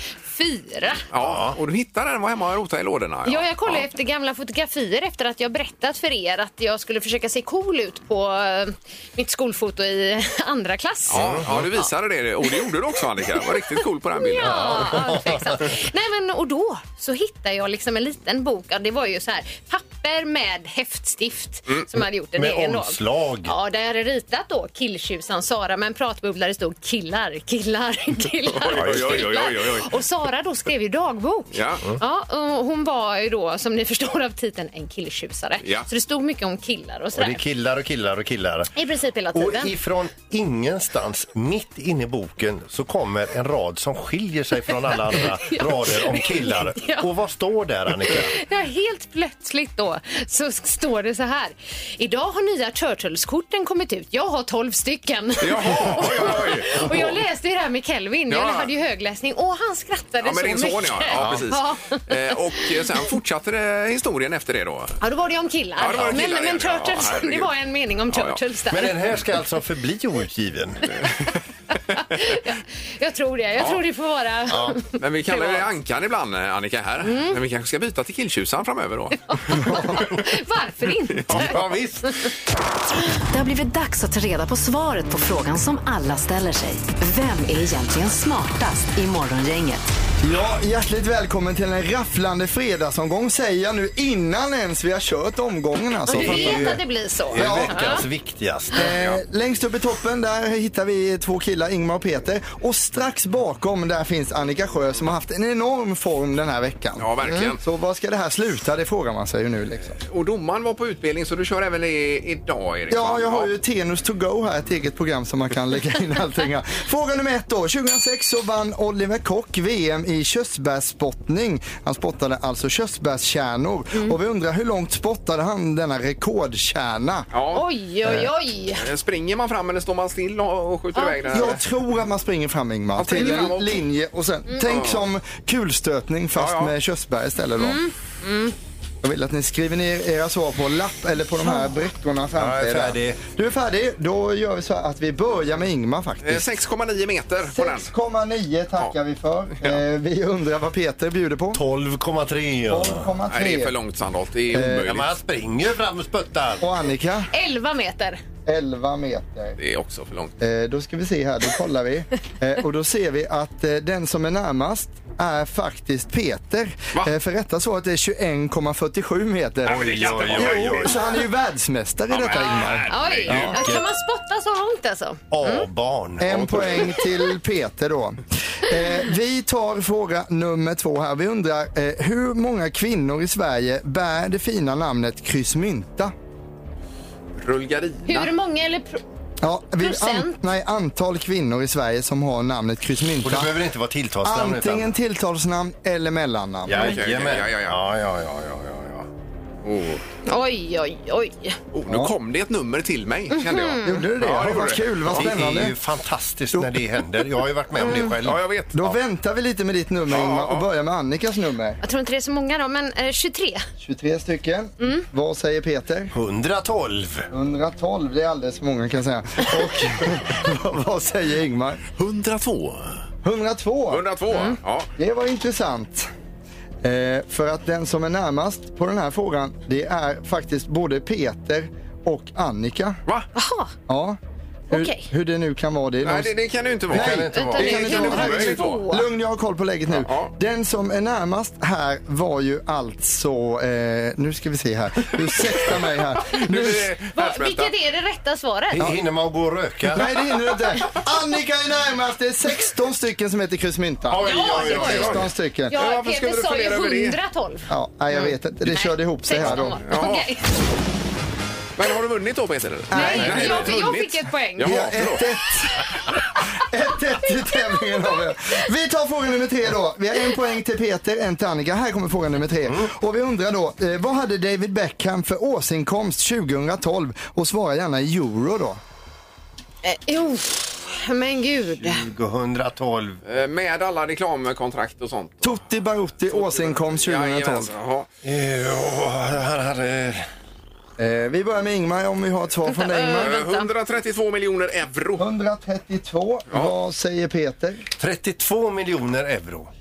fyra. Ja, och du hittade den, var hemma och rotade i lådorna. Ja, jag kollade efter gamla fotografier efter att jag berättat för er att jag skulle försöka se cool ut på eh, mitt skolfoto i andra klass. Ja, ja, du visade det och det gjorde du också Annika. Det var riktigt cool på den bilden. Ja, ja, tveksamt. Nej, men, och då så hittade jag liksom en liten bok. Ja, det var ju så här papper med häftstift Mm. som jag hade gjort en Med egen då. omslag. Ja, där jag hade ritat då killtjusan Sara med en pratbubbla. Det stod killar, killar, killar, Oj, oj, oj, killar. oj, oj, oj. Och Sara då skrev ju dagbok. Ja. Ja, och hon var ju då, som ni förstår av titeln, en killtjusare. Ja. Så det stod mycket om killar och Och det är sådär. killar och killar och killar. I princip hela Och tiden. ifrån ingenstans, mitt inne i boken, så kommer en rad som skiljer sig från alla andra rader om killar. Ja. Och vad står där, Annika? Ja, helt plötsligt då så s- står det så här. Idag har nya Turtles-korten kommit ut. Jag har 12 stycken. Jaha, oj, oj, oj. Och jag läste ju det här med Kelvin. Jag Ja. hade ju högläsning och han skrattade Ja, så med din son mycket. ja. ja precis. Ja. Eh, och eh, sen fortsatte det historien efter det då. Ja, då var det om killar. Ja, då var det killar, men, men ja. Ja, Turtles, herregud. det var en mening om Ja, eh, ja. Turtles Men där. den här ska alltså förbli outgiven. jag tror det. Jag tror det får vara... Men vi kallar det Privat. Mm. Ankan ibland, eh, Annika här. Men vi kanske ska byta till killtjusan framöver då. Varför inte? Ja, visst. Det har blivit dags att ta reda på svaret på frågan som alla ställer sig. Vem är egentligen smartast i Morgongänget? Ja, hjärtligt välkommen till en rafflande fredagsomgång säger jag nu innan ens vi har kört omgången alltså. Du Fattar vet att det blir så. Det är veckans viktigaste. Eh, Längst upp i toppen där hittar vi två killar, Ingmar och Peter. Och strax bakom där finns Annika Sjö som har haft en enorm form den här veckan. Mm. Ja, verkligen. Så var ska det här sluta? Det frågar man sig ju nu liksom. Och domaren var på utbildning så du kör även i, idag Erik? Ja, va? jag har ju Tenus to go här, ett eget program som man kan lägga in allting här. Fråga nummer ett då. 2006 så vann Oliver Kock VM i körsbärsspottning. Han spottade alltså körsbärskärnor. Mm. Och vi undrar hur långt spottade han denna rekordkärna? Ja. Eh, Oj, oj, oj. Springer man fram eller står man still och och skjuter iväg den? här? Jag tror att man springer fram Ingmar Man springer till en framåt. linje och sen tänk som kulstötning fast Ja, Mm. ja. med körsbär istället då. Jag vill att ni skriver ner era svar på lapp eller på de här bräckorna framför jag är er där. färdig. Du är färdig? Då gör vi så här att vi börjar med Ingmar Eh, faktiskt. 6,9 meter på den. 6,9 tackar Ja. vi för. Eh, vi undrar vad Peter bjuder på. 12,3. ja. Nej, det är för 12,3. långt Sandholt. Det är Eh, Ja, omöjligt. men han springer ju fram och sputtar. Och Annika 11 meter. 11 meter. Det är också för långt. Eh, då ska vi se här, då kollar vi. Eh, och då ser vi att eh, den som är närmast är faktiskt Peter. Va? Eh, för rätta svaret är 21,47 meter. men det kan inte vara Jo, så han är ju världsmästare i detta Ingmar. Oj. Ja, kan man spotta så långt alltså? A-barn. En poäng till Peter då. Eh, vi tar fråga nummer två här. Vi undrar eh, hur många kvinnor i Sverige bär det fina namnet kryssmynta? Rullgardina. Hur många eller... pro- Ja, vi, Procent? nej, antal kvinnor i Sverige som har namnet Och kryssmynta. det behöver inte vara tilltalsnamn. utan- Antingen tilltalsnamn eller mellannamn. Jajamän. Ja, Ja, ja, ja, ja. ja. ja, ja, ja, ja. Oh. Oj, oj, oj. Oh, nu kom det ett nummer till mig kände jag. Mm. Gjorde du det? Ja, Ja, det gjorde vad det. kul, vad Det är spännande. ju fantastiskt när det händer. Jag har ju varit med om det själv. Mm. Ja, jag vet. Då väntar vi lite med ditt nummer Ingmar och börjar med Annikas nummer. Jag tror inte det är så många då, men eh, 23. 23 stycken. Vad säger Peter? 112. 112, det är alldeles för många kan jag säga. Och vad- vad säger Ingmar? 102. 102, 102? Ja. det var intressant. Eh, för att den som är närmast på den här frågan det är faktiskt både Peter och Annika. Va? Jaha, Ja. Hur, Okej. hur det nu kan vara det. är Nej, någon- det, det kan det ju inte vara. Nej, inte vänta vara. Det nu. kan det då vara. hade vi två. Lugn, jag har koll på läget nu. Ja. Den som är närmast här var ju alltså... Eh, nu ska vi se här. Ursäkta mig här. Nu Nu, är det Va, härdsmälta. vilket är det rätta svaret? H- Hinner man gå och röka? nej, det hinner du inte. Annika är närmast. Det är 16 stycken som heter kryssmynta. Oj, oj, oj. 16 stycken. Ja, Ja, varför skulle Peter du sa ju fundera över det? 112. Ja, nej, jag vet inte. Det körde ihop sig här då. 16 var. Jaha. Okej. Men har du vunnit då Peter? Nej, du har jag, inte jag vunnit. fick ett poäng. Vi Ja, har 1-1. förlåt. 1-1 i tävlingen har vi. Vi tar fråga nummer tre då. Vi har en poäng till Peter, en till Annika. Här kommer fråga nummer tre. Och vi undrar då, eh, vad hade David Beckham för årsinkomst 2012? Och svara gärna i euro då. Eh, uff, men gud. 112. Eh, Med alla reklamkontrakt och sånt. Tutti Barutti årsinkomst 2012. Jajamensan, jaha. Eh, han hade... Eh, vi börjar med Ingmar om vi har ett svar från dig Ingmar. Eh, 132 miljoner euro. 132. Vad säger Peter? 32 miljoner euro.